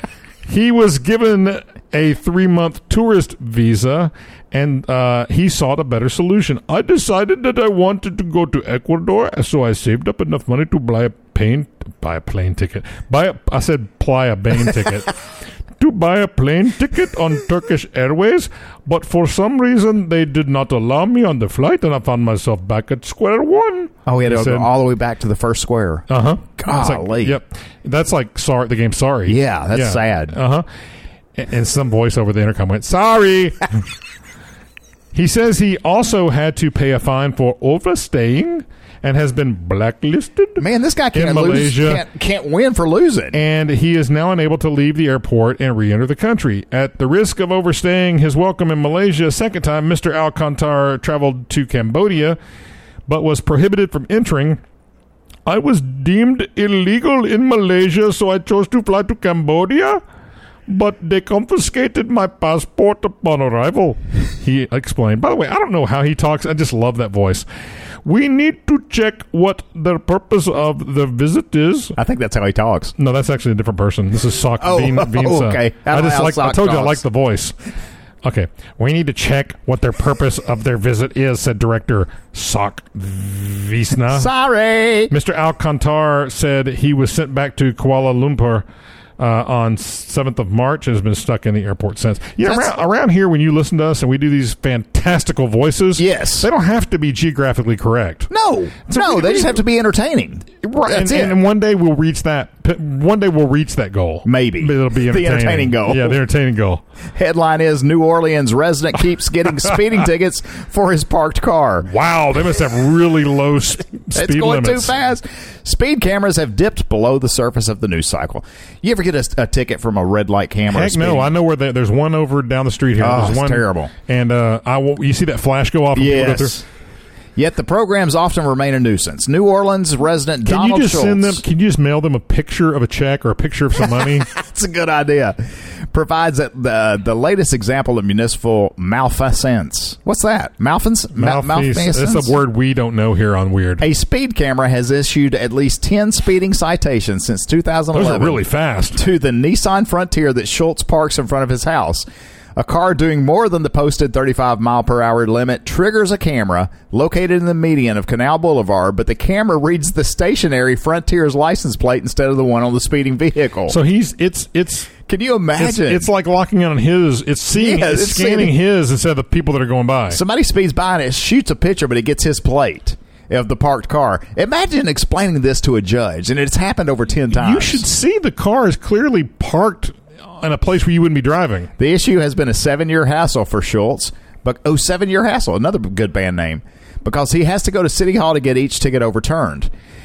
he was given a three month tourist visa and uh, he sought a better solution. I decided that I wanted to go to Ecuador, so I saved up enough money to buy a plane, buy a plane ticket. Buy a, I said buy a plane ticket. To buy a plane ticket on Turkish Airways, but for some reason they did not allow me on the flight, and I found myself back at square one. Oh, he had to go said- all the way back to the first square. uh huh. Golly. yep. That's like sorry. The game Sorry. Yeah, that's sad. Uh huh. And, and some voice over the intercom went Sorry. he says he also had to pay a fine for overstaying and has been blacklisted. Man, this guy can't In lose. Malaysia. Can't, can't win for losing. And he is now unable to leave the airport and re enter the country. At the risk of overstaying his welcome in Malaysia a second time, Mr. Alcantar traveled to Cambodia but was prohibited from entering. I was deemed illegal in Malaysia, so I chose to fly to Cambodia, but they confiscated my passport upon arrival. He explained. By the way, I don't know how he talks. I just love that voice. We need to check what the purpose of the visit is. I think that's how he talks. No, that's actually a different person. This is Sock Oh, Veen, Veensa. okay. I just Al like. I Sock told you I talks. like the voice. Okay, we need to check what their purpose of their visit is," said director Sock Visna. Uh-huh. Sorry. Mr. Alcantar said he was sent back to Kuala Lumpur uh, on 7th of March and has been stuck in the airport since. Yeah, That's- around, around here, when you listen to us and we do these fantastical voices, Yes. they don't have to be geographically correct. No, no, they just have to be entertaining. That's and, it. and one day we'll reach that. One day we'll reach that goal. Maybe. But it'll be The entertaining. entertaining goal. Yeah, the entertaining goal. Headline is New Orleans resident keeps getting speeding tickets for his parked car. Wow, they must have really low s- speed it's going limits. too fast. Speed cameras have dipped below the surface of the news cycle. You ever get a, a ticket from a red light camera? Heck no! speeding? I know where they, there's one over down the street here. Oh, there's it's one terrible. And uh, I will, you see that flash go off. and people go Yes. through? Yet the programs often remain a nuisance. New Orleans resident Can Donald you just Schultz. send them? Can you just mail them a picture of a check or a picture of some money? That's a good idea. Provides that the the latest example of municipal malfeasance. What's that? Malfeasance. Ma- Mouthpiece. That's a word we don't know here on Weird. A speed camera has issued at least ten speeding citations since Those 2011. are really fast. to the Nissan Frontier that Schultz parks in front of his house. A car doing more than the posted 35 mile per hour limit triggers a camera located in the median of Canal Boulevard, but the camera reads the stationary Frontier's license plate instead of the one on the speeding vehicle. So he's it's it's Can you it's, imagine? it's like locking in on his. It's seeing. Yes, it's, it's scanning seeing- his instead of the people that are going by. Somebody speeds by and it shoots a picture, but it gets his plate of the parked car. Imagine explaining this to a judge, and it's happened over 10 times. you should see the car is clearly parked in a place where you wouldn't be driving. The issue has been a seven year hassle for Schultz, but oh, seven year hassle, another good band name, because he has to go to City Hall to get each ticket overturned.